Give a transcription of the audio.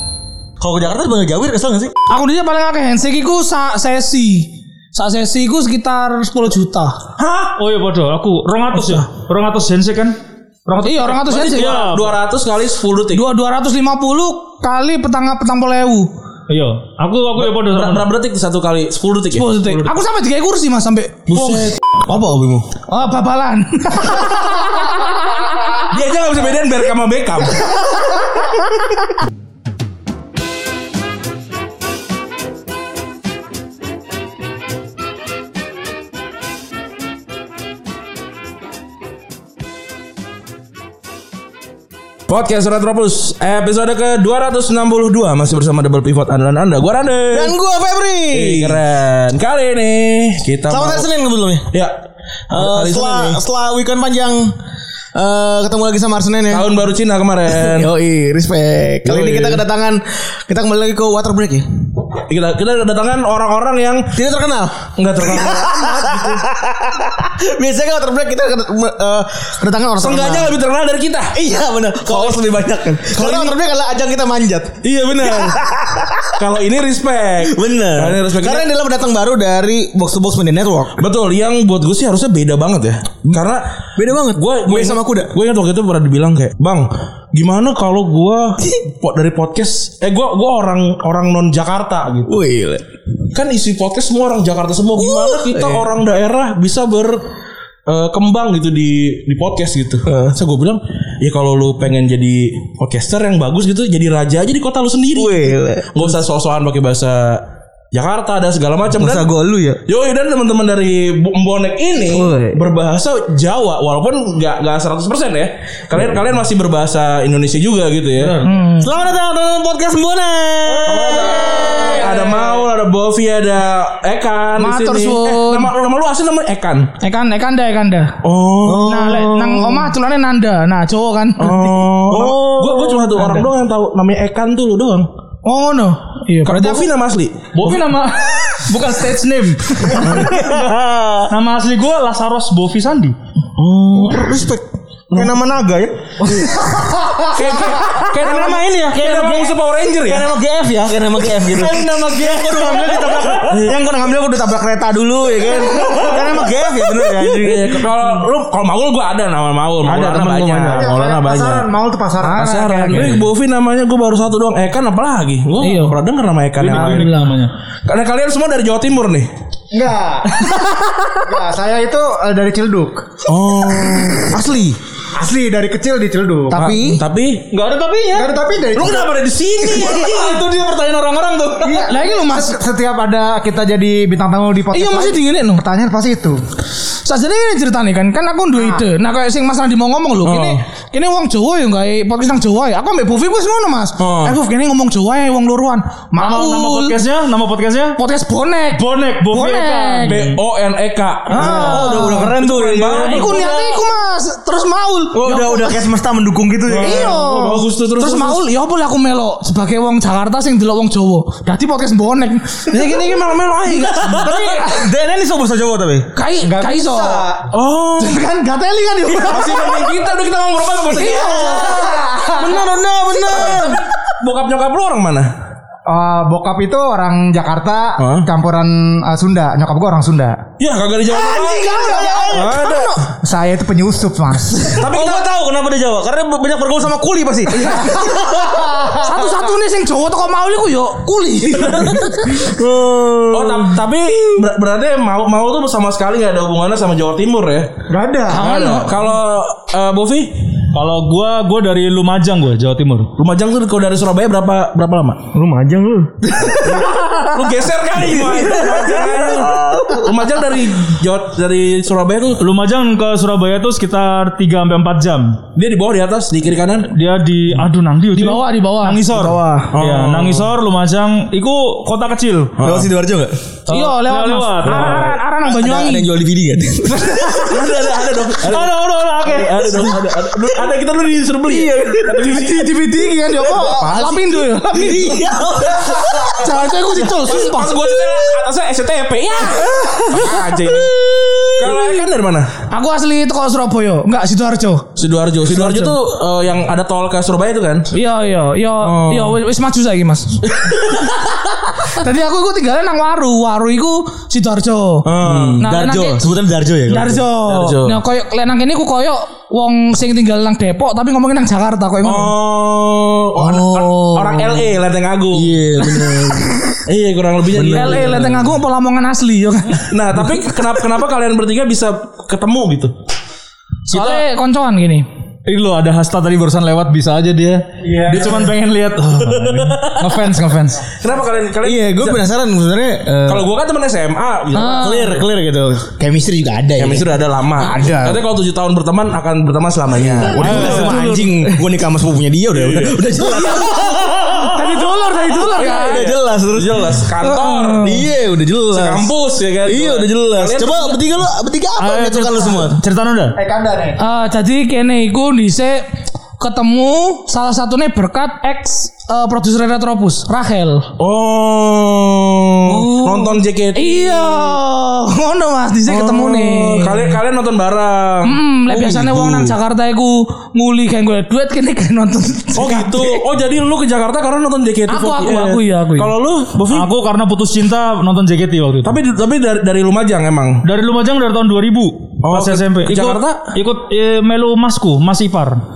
Kalau ke Jakarta sebenarnya Jawir kesel gak sih? Aku dia paling akeh handshake iku sak sesi. Sak sesi iku sekitar 10 juta. Hah? Oh iya bodoh, aku 200 ya. 200 handshake kan. 200. Iya, 200 handshake. iya. 200 kali 10 detik. Dua 250 kali petang petang polewu. Iya, aku aku ya bodoh. Ber- Berapa detik satu kali? 10 detik ya? 10 detik. Aku sampai tiga kursi Mas sampai. Buset. Apa hobimu? Oh, babalan. Dia aja gak bisa bedain Berkham sama Beckham. Podcast Retropus episode ke-262 masih bersama Double Pivot andalan Anda. Gua Rande. Dan gua oh, Febri. Ih, Keren. Kali ini kita Selamat hari mau- Senin sebelumnya. Ya. Eh, Hari setelah Senin nih. setelah weekend panjang eh, ketemu lagi sama Arsenal ya. tahun baru Cina kemarin. Yoi, respect. Kali ini Yoi. kita kedatangan kita kembali lagi ke water break ya. kita kita kedatangan orang-orang yang Tidak terkenal. nggak Iya, terkenal Biasanya kan water break kita ked- eh, kedatangan orang Seenggaknya terkenal. lebih terkenal dari kita Iya benar. Followers lebih banyak kan. Kalau ini- water break adalah ajang kita manjat. iya benar kalau ini respect Bener. Karena respect Karena ini kita- adalah pendatang baru dari Box to Box Media Network. betul yang buat gue sih harusnya beda banget ya karena Beda banget. gue gue sama kuda. gue ingat waktu itu pernah dibilang kayak bang gimana kalau gue po- dari podcast eh gue gue orang orang non Jakarta gitu Wih. le. kan isi podcast semua orang Jakarta semua gimana kita iya. orang daerah bisa ber eh, kembang gitu di di podcast gitu. Saya gue bilang ya kalau lu pengen jadi podcaster yang bagus gitu jadi raja aja di kota lu sendiri. Wih. le. Gak usah sok-sokan pakai bahasa Jakarta dan segala macam Masa dan gol lu ya. Yo dan teman-teman dari Bu- Bonek ini Woi. berbahasa Jawa walaupun nggak nggak 100% ya. Kalian Iya. kalian masih berbahasa Indonesia juga gitu ya. Hmm. Selamat datang dalam podcast Bonek. Eh, Ada Maul, ada Bovi, ada Ekan di Matur sini. suwun. Eh, nama, nama lu asli nama Ekan. Ekan, ekan dah, ekan dah. Oh. kan Nah, lek nang omah tulannya Nanda. Nah, cowok kan. Oh. Gue gue cuma tuh orang doang yang tahu namanya Ekan tuh lu doang. Oh, no. Iya, berarti aku Bovi nama asli. Bovi nama bukan stage name. Nama asli gue Lasaros Bovi Sandi. Respect. Kayak nama naga Iya. ya. Kayak kayak- kayak nama ini ya. Kayak nama Bungsu Power Ranger ya. Kayak nama GF ya, kayak nama GF gitu. Kayak nama GF udah ngambil ditabrak. Iya. Yang gua ngambil aku udah tabrak kereta dulu ya kan. Kayak nama GF ya bener ya. anjing. Iya, Kalau lu kalau Maul gue ada nama Maul. Maulana temen gua banyak. banyak. Maulana banyak. Pasaran, mau tuh pasaran. Pasaran. Kayak- Ini Bovi namanya gue baru satu doang. Ekan apa lagi? Gue Iya. pernah denger nama Ekan yang lain. namanya. Karena kalian semua dari Jawa Timur nih. Enggak. Enggak, saya itu eh, dari Cilduk. Oh. Asli. Asli dari kecil di Cilduk. Tapi Tapi Enggak ada tapi ya. Enggak ada tapi dari lu Cilduk. kenapa ada di sini? itu dia pertanyaan orang-orang tuh. Lagi lu Mas. Setiap ada kita jadi bintang tamu di podcast. Iya, masih lain, dingin no. Pertanyaan pasti itu. Sajane ini cerita nih kan, kan Ah. aku duwe ide. Nah kayak sing Mas Nadi mau ngomong lho, kene Oh. kene wong Jawa ya gawe podcast nang Jawa ya. Aku ambek Bovi wis ngono Mas. Oh. Eh Bov kene ngomong Jawa ya wong luruan. Nama, Mau nama podcastnya, nama podcastnya podcast bonek. Bonek Bovi Bonek. Ekan. B O N E K. Ah. udah udah keren tuh. Iya. Keren banget. Iku niatnya iku Mas, terus Maul. Oh, udah udah kayak semesta mendukung gitu ya. Iya. Oh, bagus tuh, terus, terus. terus, Maul ya boleh aku melo sebagai wong Jakarta sing delok wong Jawa. Dadi podcast bonek. Iya. Jadi kene iki melo-melo ae. Dan ini sobat bahasa Jawa tapi. Kai kai iso. Oh. Kan gak teli kan yo. Masih mending kita udah kita ngomong apa bahasa Iya. Bener bener bener. Bokap nyokap lu orang mana? Eh, bokap itu orang Jakarta, Hah? campuran eh, Sunda. Nyokap gua orang Sunda. Ya kagak ada Jawa Ah, Anjing Tengah. kamu ya. Ada. Saya itu penyusup, Mas. Oh, Tapi kita tahu kenapa dia Jawa karena banyak bergaul sama kuli pasti. Iya, Satu-satunya sing Jawa teko Maul iku yo kuli. Oh tam- tapi ber- berarti mau mau tuh sama sekali nggak ada hubungannya sama Jawa Timur ya? Gak ada. Nggak ada. Kalau eh, Bovi Kalau gue, gue dari Lumajang gue, Jawa Timur. Lumajang tuh kalau dari Surabaya berapa berapa lama? Lumajang lu? Lu geser kali gua. Lumajang. Lumajang dari Jawa dari Surabaya tuh Lumajang ke Surabaya tuh sekitar 3 sampai 4 jam. dia di bawah di atas di kiri kanan. Dia di aduh nang Hmm. di Di bawah, di bawah. Nangisor. Di bawah. Iya, Nangisor, Lumajang, iku kota kecil. Lewat Sidoarjo enggak? Iya lewat. Lewat, Mas. lewat. Arahan arahan nang Banyuwangi. Oh. Ada yang jual DVD kan? ada ada ada dong. Ada, Aduh, aduh, aduh, oke. ada dong ada ada, ada kita dulu di Surabaya. Di DVD kan dia apa? Lapindo ya. Lapindo. Iya. gitu. Jangan saya gue sih cul, sumpah. Pas gue setel atasnya SCTP ya. Apa Aja ini. Kalau Aek kan dari mana? Aku asli itu kalau Surabaya, enggak Sidoarjo. Sidoarjo. Sidoarjo tuh eh, yang ada tol ke Surabaya itu kan? Iya iya iya iya wis maju saiki Mas. Tadi aku iku tinggalnya nang Waru, Waru iku Sidoarjo. Hmm. Nah, Darjo, nanti- sebutan Darjo ya. kalau Darjo. Darjo. Nah, koyo lek nang kene ku koyo wong sing tinggal nang Depok tapi ngomongin nang Jakarta koyo ngono. Oh, orang- Oh. orang LA Lenteng Agung. Iya, bener. Iya, kurang lebihnya gitu. LA Lenteng Agung apa Lamongan asli yo kan. Nah, tapi kenapa kenapa kalian bertiga bisa ketemu gitu? Soalnya koncoan gini. Ini lo ada hasta tadi barusan lewat bisa aja dia. Dia cuma pengen lihat. Oh, ngefans ngefans. Kenapa kalian kalian Iya, gue penasaran sebenarnya. eh, Kalau gua kan temen SMA gitu. kan. clear, clear gitu. Chemistry juga ada ya? Yang sudah ada lama. Iya. Ada. Iya. Katanya kalau 7 tahun berteman akan berteman selamanya. Udah, udah sama anjing. Gue nikah sama sepupunya dia udah udah udah jelas. Tadi dolar, tadi dolar Iya, kan. udah jelas terus. Jelas kantor, Iya, udah jelas. kampus ya kan. Iya, udah jelas. Kalian- Coba bertiga lu bertiga apa yang suka lu semua? Eh, Cerita Nanda. Eh kanda nih. Eh, jadi kene iku dhisik ketemu salah satunya berkat ex eh, produser Retropus, Rahel. Oh, nonton JKT. Iya, Oh, ngono Mas, dhisik ketemu nih. Oh. Kalian kalian nonton bareng. Mm. Hmm, lek biasanya wong nang Jakarta iku nguli kan gue duet kene kan nonton. Oh gitu. Oh jadi lu ke Jakarta karena nonton JKT48. Aku, aku, aku, iya, aku, iya. Kalau lu Bovi Aku karena putus cinta nonton JKT waktu itu. tapi tapi dari dari Lumajang emang. Dari Lumajang dari tahun 2000 Oh, pas ke- SMP. ke Jakarta? Ikut eh, melu masku, Mas Ipar